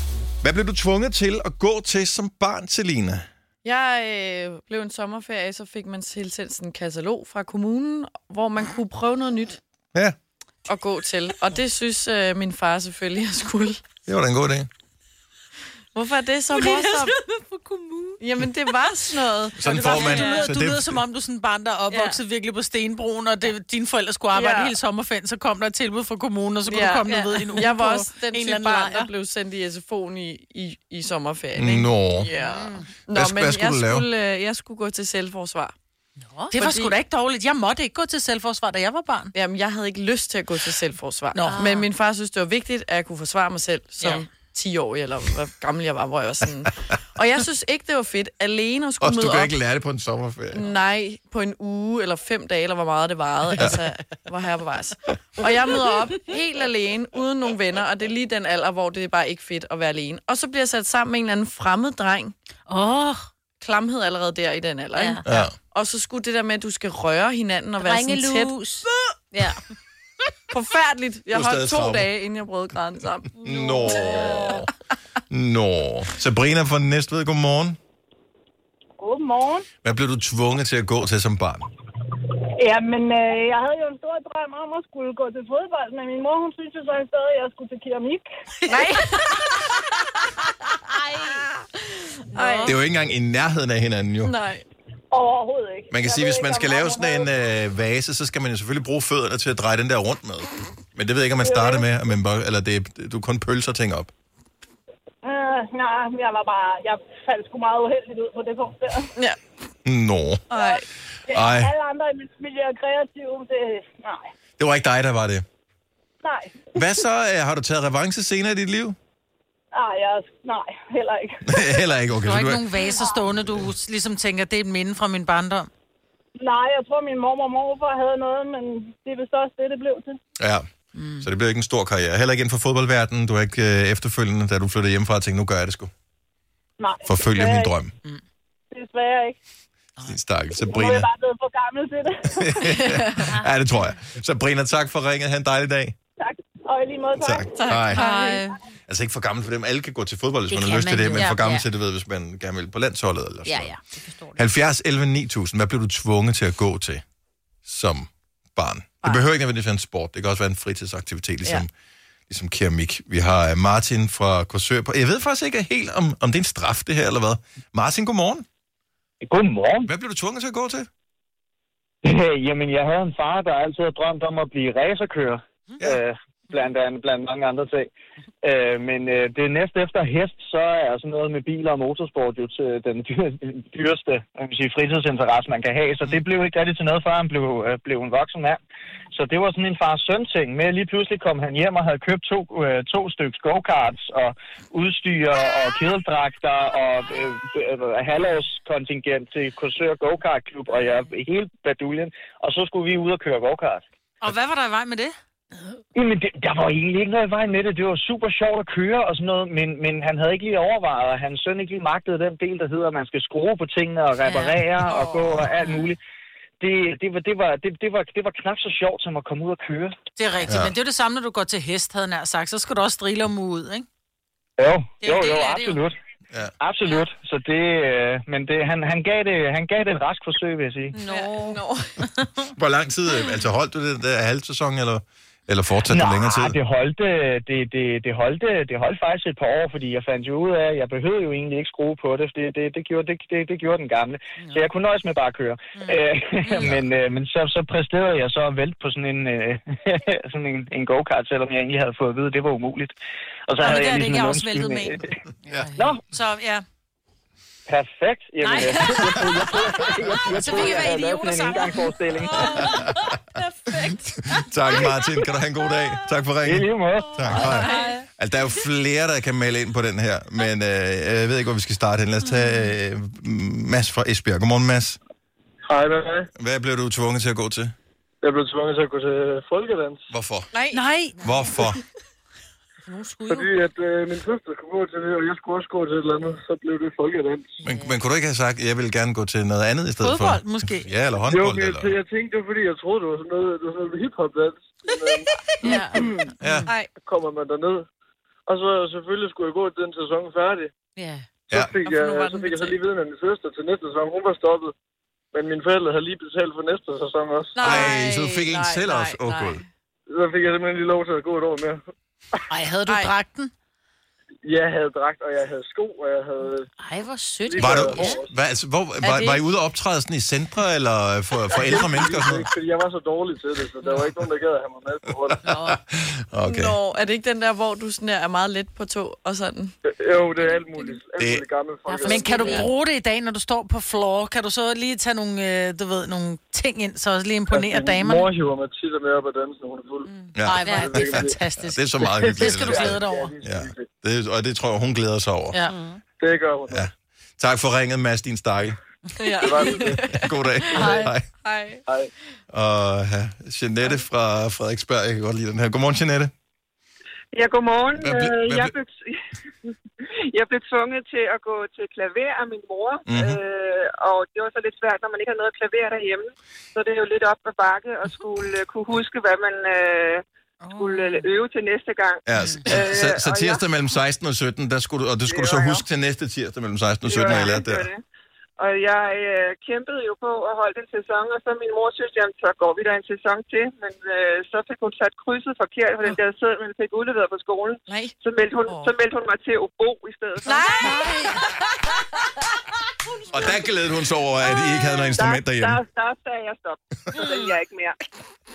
Hvad blev du tvunget til at gå til som barn, Selina? Jeg øh, blev en sommerferie, så fik man tilsendt sådan en katalog fra kommunen, hvor man kunne prøve noget nyt Ja, at gå til. Og det synes øh, min far selvfølgelig, jeg skulle. det var da en god idé. Hvorfor er det så morsomt? Jamen, det var sådan noget. Sådan Det får var, man... man, du lyder, så du lyder som om, du er sådan et barn, der er opvokset ja. virkelig på Stenbroen, og det, dine forældre skulle arbejde Ja. ja. hele sommerferien, så kom der et tilbud fra kommunen, og så kunne ja. du komme ja. ved en uge jeg var på også den en type eller anden barn, der lejr. blev sendt i SFO'en i, i, i sommerferien. Ikke? Nå, Ja. Nå, Mm. Hvad sk- hvad skulle jeg, du lave? Skulle, øh, jeg skulle gå til selvforsvar. Det var Fordi- sgu da ikke dårligt. Jeg måtte ikke gå til selvforsvar, da jeg var barn. Jamen, jeg havde ikke lyst til at gå til selvforsvar. Nå. Men min far synes, det var vigtigt, at jeg kunne forsvare mig selv som Ja. 10 år eller hvor gammel jeg var, hvor jeg var sådan... og jeg synes ikke, det var fedt alene at skulle også du møde kan op. ikke lære det på en sommerferie. Mm. Nej, på en uge eller fem dage, eller hvor meget det varede. Altså, hvor her på vejs. Og jeg møder op helt alene, uden nogen venner, og det er lige den alder, hvor det er bare ikke fedt at være alene. Og så bliver jeg sat sammen med en eller anden fremmed dreng. Åh, oh, Klamhed allerede der i den alder, Ja. ja. ikke? Ja. Og så skulle det der med, at du skal røre hinanden og være sådan tæt. Ringelus. Ja. Forfærdeligt. Jeg Du er holdt stadig to farvet. dage, inden jeg brød græden sammen. Nå. Nå. Sabrina fra Næstved, godmorgen. Godmorgen. Hvad blev du tvunget til at gå til som barn? Jamen, øh, jeg havde jo en stor drøm om at skulle gå til fodbold, men min mor, hun synes jo så i stedet, at jeg skulle til keramik. Nej. Det er jo ikke engang i nærheden af hinanden, jo. Nej. Overhovedet ikke. Man kan Jeg sige, ved hvis ikke, man om skal mamma lave sådan en havde- øh, vase, så skal man jo selvfølgelig bruge fødderne til at dreje den der rundt med. Men det ved jeg ikke, om man starter med, at man bare, eller det, er- du kun pølser ting op. Øh, nej, jeg var bare... Jeg faldt sgu meget uheldigt ud på det punkt der. Ja. Nå. Ej. Ej, Alle andre i min familie er kreative. Det, nej, det var ikke dig, der var det. nej, Hvad så? Øh, har du taget revanche senere i dit liv? nej, jeg, nej, heller ikke. Heller ikke, okay. der Så var du ikke er, nogen vaser stående, du ligesom tænker, det er et minde fra min barndom. Nej, jeg tror, min mormor og morfar havde noget, men det er vist også det, det blev til. ja. Så det blev ikke en stor karriere. Heller ikke inden for fodboldverdenen. Du er ikke øh, efterfølgende, da du flyttede hjemmefra og tænkte, nu gør jeg det sgu. Nej, Forfølge desværre min ikke. drøm. Desværre ikke. Din stakkel. Nu er Sabrina. jeg bare blevet for gammel til det. Ja, det tror jeg. Sabrina, tak for ringet. Ha' en dejlig dag. tak. Og i lige måde, tak. Tak. Hej. Ej. Altså ikke for gammel for dem. Alle kan gå til fodbold, hvis Det man har kan lyst til man det, jo. men Ja, for gammel ja. til det ved, hvis man gerne vil på landsholdet eller sådan Ja, noget. ja. Det forstår det. 70, 11, 9000. Hvad blev du tvunget til at gå til som barn? Det behøver ikke nødvendigvis være en sport. Det kan også være en fritidsaktivitet, ligesom, ja. ligesom keramik. Vi har øh, Martin fra Korsør på. Jeg ved faktisk ikke helt, om, om det er en straf, det her, eller hvad. Martin, godmorgen. Godmorgen. Hvad blev du tvunget til at gå til? Jamen, jeg havde en far, der altid har drømt om at blive racerkører. Ja. Ja. Øh, blandt, andet, blandt mange andre ting. Øh, men øh, det er næst efter hest, så er sådan noget med biler og motorsport jo til øh, den dyr- dyreste man kan man sige, fritidsinteresse, man kan have. Så det blev ikke rigtig til noget, før han blev, øh, blev en voksen mand. Så det var sådan en far-søn-ting med, at lige pludselig kom han hjem og havde købt to, øh, to stykker go-karts og udstyr og kædeldragter og øh, øh, halvårskontingent til Korsør Go-Kart-klub og ja, hele baduljen. Og så skulle vi ud og køre go-kart. Og hvad var der i vej med det? Jamen, det, der var egentlig ikke noget i vejen med det. Det var super sjovt at køre og sådan noget, men, men han havde ikke lige overvejet, og hans søn ikke lige magtede den del, der hedder, at man skal skrue på tingene og reparere ja. og gå og alt muligt. Det, det, var, det, var, det, det, var, det var knap så sjovt som at komme ud og køre. Det er rigtigt, Ja. ja. men det er jo det samme, når du går til hest, havde jeg nær sagt. Så skal du også strille om ud, ikke? Jo, er jo, en del jo, af det jo. absolut. Ja. Absolut. Så det, øh, men det, han, han, gav det, han gav det et rask forsøg, vil jeg sige. Nå. Ja. Nå. Hvor lang tid? øh, Altså holdt du det der halv sæson, eller, eller fortsatte du Nej, længere tid? det holdt, øh, det, det, det, holdt, øh, det holdt faktisk et par år, fordi jeg fandt jo ud af, at jeg behøvede jo egentlig ikke skrue på det, for det, det, det, gjorde, det, det, det gjorde den gamle. Så jeg kunne nøjes med bare at køre. Mm. Øh, men øh, men så, så præsterede jeg så at vælte på sådan en, øh, sådan en, en go-kart, selvom jeg egentlig havde fået at vide, at det var umuligt. Og Nå, så men havde det jeg er det lige ikke, jeg har sådan en også væltet med en. undskyldning. Nå, Så ja, perfekt. Jamen, Nej. øh, jeg troede- jeg troede- jeg- jeg Så vi troede, kan jeg være havde lavet idioter sådan en sammen. engangsforestilling. Tak, Martin. Kan du have en god dag? Tak for I ringen. lige måde. Tak. Hej. Altså, der er jo flere, der kan melde ind på den her, men øh, jeg ved ikke, hvor vi skal starte hen. Lad os tage øh, Mads fra Esbjerg. Godmorgen, Mads. Hej, hvad er det? Hvad blev du tvunget til at gå til? Jeg blev tvunget til at gå til folkedans. Hvorfor? Nej. Hvorfor? For nogen skulle Fordi jo. at øh, min søster skulle gå til det, og jeg skulle også gå til et eller andet. Så blev det folkedans. Men, men kunne du ikke have sagt, at jeg vil gerne gå til noget andet i stedet Fodbold, for? måske. Ja, eller Jo, håndbold. men jeg, eller... jeg tænkte, det var fordi, jeg troede, det var sådan noget, det var sådan noget hiphop-dans. Men, øh, Ja. Ja. så kommer man derned. Og så selvfølgelig skulle jeg gå til den sæson færdig. Ja. Så Ja. fik, Og for jeg, nu var så den fik jeg så betalt. lige viden af min søster til næste sæson. Hun var stoppet. Men mine forældre havde lige betalt for næste sæson også. Ej, så du fik en nej, selv nej, også? Åh, nej. gud. Så fik jeg simpelthen lige lov til at gå et år mere. Ej, havde du Ej. dragten? Jeg havde dragt, og jeg havde sko, og jeg havde... Ej, hvor sødt. Lige Var, du, Ja. hvad, altså, hvor, var, det var I ikke- ude og optræde sådan i centre, eller for, for ældre mennesker og sådan Ikke, fordi jeg var så dårlig til det, så der var ikke nogen, der gad at have mig med på hold. noget? Okay. Nå, er det ikke den der, hvor du sådan der er meget let på tog og sådan? Jo, det er alt muligt. Alt Det- muligt gammelt folk. Men kan du bruge det i dag, når du står på floor? Kan du så lige tage nogle, øh, du ved, nogle ting ind, så også lige imponere damerne? Min mor hiver mig tit og med op af dansen, når hun er fuld. Mm. Ja. Ej, hvor er det Ja. Ja, fantastisk. det er så meget hyggeligt. Det skal du altså. glæde dig over. Ja, det, og det tror jeg, hun glæder sig over. Ja. Det gør hun. Ja. Tak for ringet, Mads, din stakkel. Ja. God dag. Hej. Hej. Hej. Og ja, Jeanette fra Frederiksberg, jeg kan godt lide den her. Godmorgen, Jeanette. Ja, godmorgen. Hvad ble- Øh, hvad jeg, ble- blev, jeg blev tvunget til at gå til klaver af min mor, Mhm. mm-hmm. øh, og det var så lidt svært, når man ikke har noget klaver derhjemme. Så det er jo lidt op ad bakke at skulle øh, kunne huske, hvad man øh, skulle øh, øve til næste gang. Ja, så, så, så Øh, og tirsdag mellem 16 og 17, der skulle du, og det skulle du så Jo, jo. huske til næste tirsdag mellem 16 og 17, Det har var jeg lært det der. var det. Og jeg øh, kæmpede jo på at holde den sæson, og så min mor synes, jamen, så går vi der en sæson til. Men øh, så fik hun sat krydset forkert på den der sæd, man fik udleveret på skolen. Nej. Så meldte hun, Åh. så meldte hun mig til obo i stedet for. Nej! Og der glædede hun sig over, at I ikke havde noget der, instrument derhjemme. der, der sagde jeg stop. Så sagde jeg ikke mere.